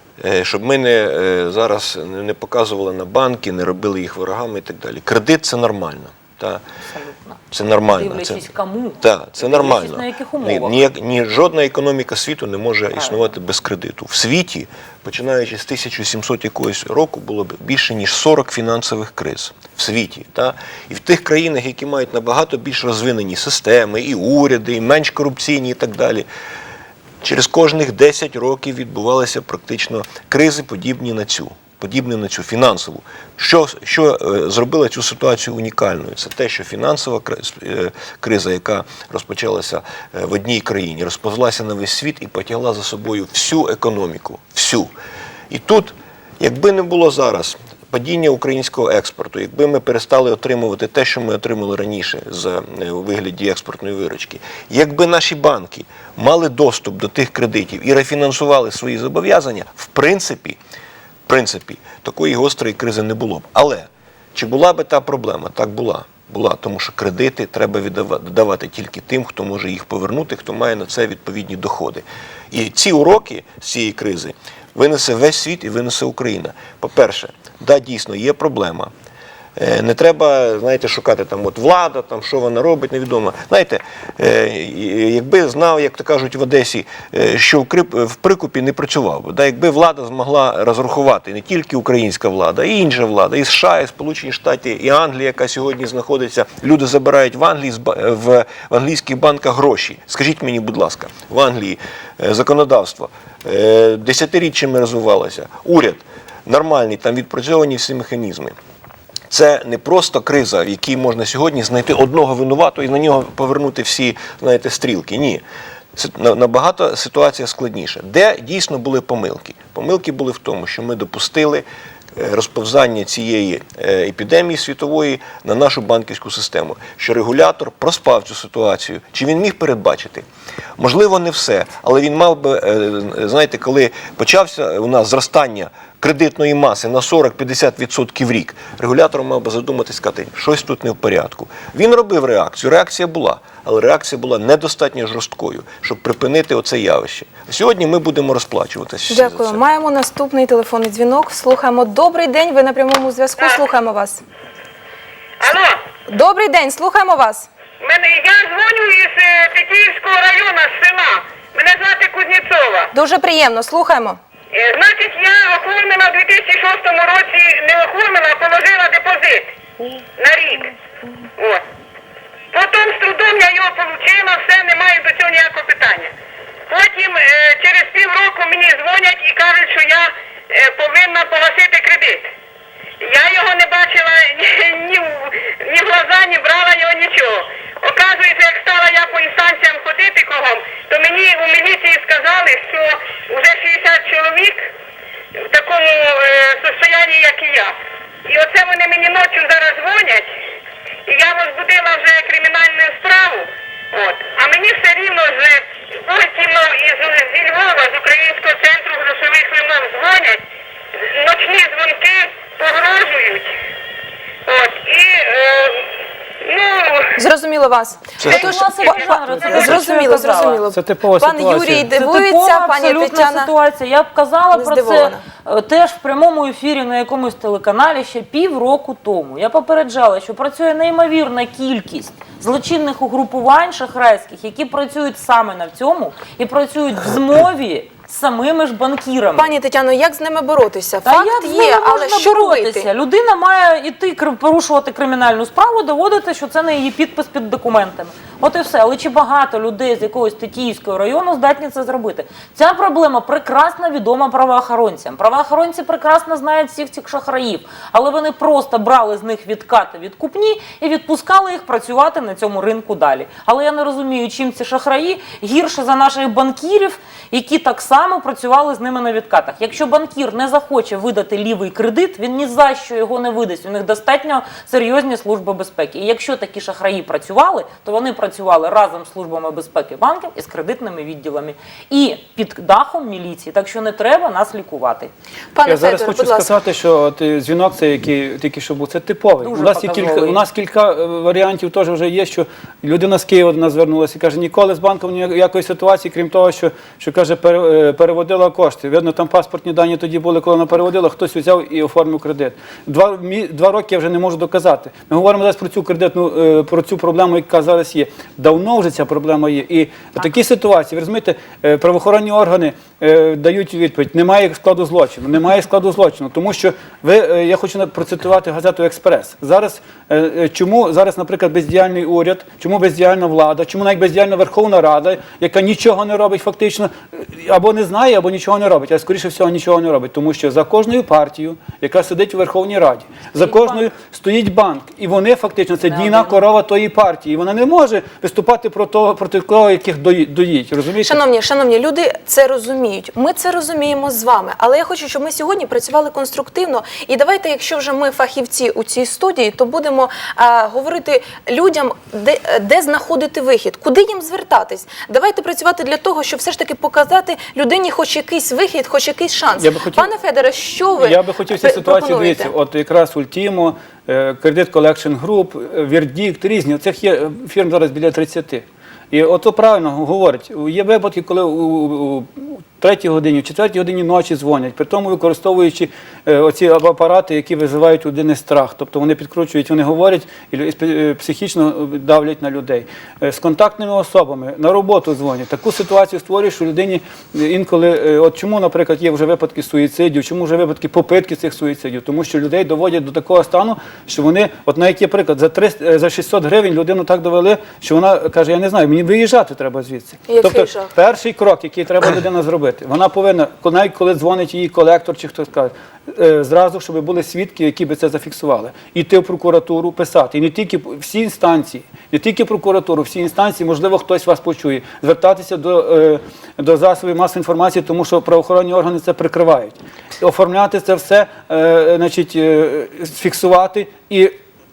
Е, Щоб ми не е, зараз не показували на банки, не робили їх ворогами і так далі. Кредит це нормально. Та? Абсолютно. Це нормально. Дивлячись Це, кому. так, це нормально. на яких умовах. ніяк- ні, жодна економіка світу не може існувати без кредиту. В світі, починаючи з 1700 якогось року, було б більше ніж 40 фінансових криз в світі. Та? І в тих країнах, які мають набагато більш розвинені системи, і уряди, і менш корупційні, і так далі. Через кожних 10 років відбувалися практично кризи, подібні на цю. Подібні на цю фінансову. Що, що е, зробило цю ситуацію унікальною? Це те, що фінансова е, криза, яка розпочалася е, в одній країні, розповзлася на весь світ і потягла за собою всю економіку. Всю. І тут, якби не було зараз падіння українського експорту, якби ми перестали отримувати те, що ми отримали раніше з у вигляді експортної виручки, якби наші банки мали доступ до тих кредитів і рефінансували свої зобов'язання, в принципі, принципі, такої гострої кризи не було б. Але чи була би та проблема? Так була. Була, тому що кредити треба віддавати тільки тим, хто може їх повернути, хто має на це відповідні доходи. І ці уроки з цієї кризи винесе весь світ і винесе Україна. По-перше, да, дійсно є проблема. Е, Не треба, знаєте, шукати там от влада, там що вона робить, невідомо. Знаєте, е, якби знав, як то кажуть в Одесі, е, що в, Прикупі не працював би. Да, якби влада змогла розрахувати не тільки українська влада, і інша влада, і США, і Сполучені Штати, і Англія, яка сьогодні знаходиться, люди забирають в Англії в, англійських банках гроші. Скажіть мені, будь ласка, в Англії законодавство десятиріччями розвивалося, уряд нормальний, там відпрацьовані всі механізми. Це не просто криза, в якій можна сьогодні знайти одного винуватого і на нього повернути всі знаєте, стрілки. Ні. Набагато ситуація складніша. Де дійсно були помилки? Помилки були в тому, що ми допустили е, розповзання цієї е, епідемії світової на нашу банківську систему. Що регулятор проспав цю ситуацію. Чи він міг передбачити? Можливо, не все, але він мав би, е, знаєте, коли почався у нас зростання кредитної маси на 40-50% в рік, регулятор мав би задуматись, сказати, щось тут не в порядку. Він робив реакцію, реакція була, але реакція була недостатньо жорсткою, щоб припинити оце явище. Сьогодні ми будемо розплачуватися. за Дякую. це. Маємо наступний телефонний дзвінок. Слухаємо. Добрий день. Ви на прямому зв'язку. Слухаємо вас. Алло, Добрий день, слухаємо вас. мене я дзвоню із е, Тетіївського району з села. Мене звати Кузнєцова. Дуже приємно. Слухаємо. Е, Значить, я оформила в 2006 році, не оформила, а положила депозит на рік. От. Потім з трудом я його отримала, все, немає до цього ніякого питання. Потім е, через півроку мені дзвонять і кажуть, що я е, повинна погасити кредит. Я його не бачила ні, ні, в, ні в глаза, ні брала його нічого. Оказується, як стала я по інстанціям ходити кругом, то мені у міліції сказали, що вже 60 чоловік в такому е, состоянні, як і я. І оце вони мені ночі зараз дзвонять, і я розбудила вже кримінальну справу. От. А мені все рівно вже постійно із зі Львова, з Українського центру грошових вимог дзвонять, ночні дзвонки погрожують. От. І е. Зрозуміло вас. Це Отож, па- па- це те, що я зрозуміло, казала. зрозуміло. Це типова Пан ситуація. Юрій Це Це дивується, типова пані абсолютна Тетяна. ситуація. Я б казала не про це здивована. е, теж в прямому ефірі на якомусь телеканалі ще півроку тому. Я попереджала, що працює неймовірна кількість злочинних угрупувань шахрайських, які працюють саме на цьому і працюють в змові самими ж банкірами. Пані Тетяно, як з ними боротися? Та Факт як з є, але можна що боротися? робити? Людина має іти кр- порушувати кримінальну справу, доводити, що це не її підпис під документами. От і все. Але чи багато людей з якогось Тетіївського району здатні це зробити? Ця проблема прекрасно відома правоохоронцям. Правоохоронці прекрасно знають всіх цих шахраїв, але вони просто брали з них відкати відкупні і відпускали їх працювати на цьому ринку далі. Але я не розумію, чим ці шахраї гірше за наших банкірів, які так само працювали з ними на відкатах. Якщо банкір не захоче видати лівий кредит, він ні за що його не видасть. У них достатньо серйозні служби безпеки. І якщо такі шахраї працювали, то вони працювали разом з службами безпеки банків і з кредитними відділами і під дахом міліції. Так що не треба нас лікувати. Пане Я зараз хочу будь ласка. сказати, що е, дзвінок, це який тільки що був, це типовий. Дуже у нас є кілька, у нас кілька е, варіантів теж вже є, що людина з Києва до нас звернулася і каже, ніколи з банком ніякої ситуації, крім того, що, що каже, пере- е, переводила кошти. Видно, там паспортні дані тоді були, коли вона переводила, хтось взяв і оформив кредит. Два, мі- два роки я вже не можу доказати. Ми говоримо зараз про цю кредитну, е, про цю проблему, яка зараз є. Давно вже ця проблема є. І в такій ситуації, ви розумієте, е, правоохоронні органи е, дають відповідь, немає складу злочину, немає складу злочину, тому що ви, е, я хочу процитувати газету Експрес. Зараз е, чому зараз, наприклад, бездіяльний уряд, чому бездіяльна влада, чому навіть бездіяльна Верховна Рада, яка нічого не робить, фактично або не знає, або нічого не робить, а скоріше всього нічого не робить, тому що за кожною партією, яка сидить у Верховній Раді, за кожною стоїть банк, і вони фактично це дійна корова тої партії. І вона не може виступати про того, проти кого яких дої- доїть. Розумієте? Шановні, шановні, люди це розуміють. Ми це розуміємо з вами. Але я хочу, щоб ми сьогодні працювали конструктивно. І давайте, якщо вже ми фахівці у цій студії, то будемо а, говорити людям, де, де знаходити вихід, куди їм звертатись. Давайте працювати для того, щоб все ж таки показати людині, хоч якийсь вихід, хоч якийсь шанс. Я би хотів- Пане Федоре, що ви Я би хотів ситуації пропонуєте? дивитися, от якраз Ультімо, Кредит Group, е, Вердікт, різні. Цих є е, фірм зараз біля 30. І ото правильно говорить. Є випадки, коли у, у, у третій годині, в четвертій годині ночі дзвонять, при тому використовуючи е, оці апарати, які визивають у людини страх. Тобто вони підкручують, вони говорять і е, психічно давлять на людей. Е, З контактними особами на роботу дзвонять. Таку ситуацію створює, що людині е, інколи, е, от чому, наприклад, є вже випадки суїцидів, чому вже випадки попитки цих суїцидів, тому що людей доводять до такого стану, що вони, от на який приклад, за 300, е, за 600 гривень людину так довели, що вона каже, я не знаю, мені виїжджати треба звідси. Тобто перший крок, який треба людина зробити, вона повинна, навіть коли дзвонить її колектор чи хтось каже, е, зразу, щоб були свідки, які би це зафіксували. Іти в прокуратуру, писати. І не тільки всі інстанції, не тільки прокуратуру, всі інстанції, можливо, хтось вас почує. Звертатися до, е, до засобів масової інформації, тому що правоохоронні органи це прикривають. Оформляти це все, е, значить, фіксувати і.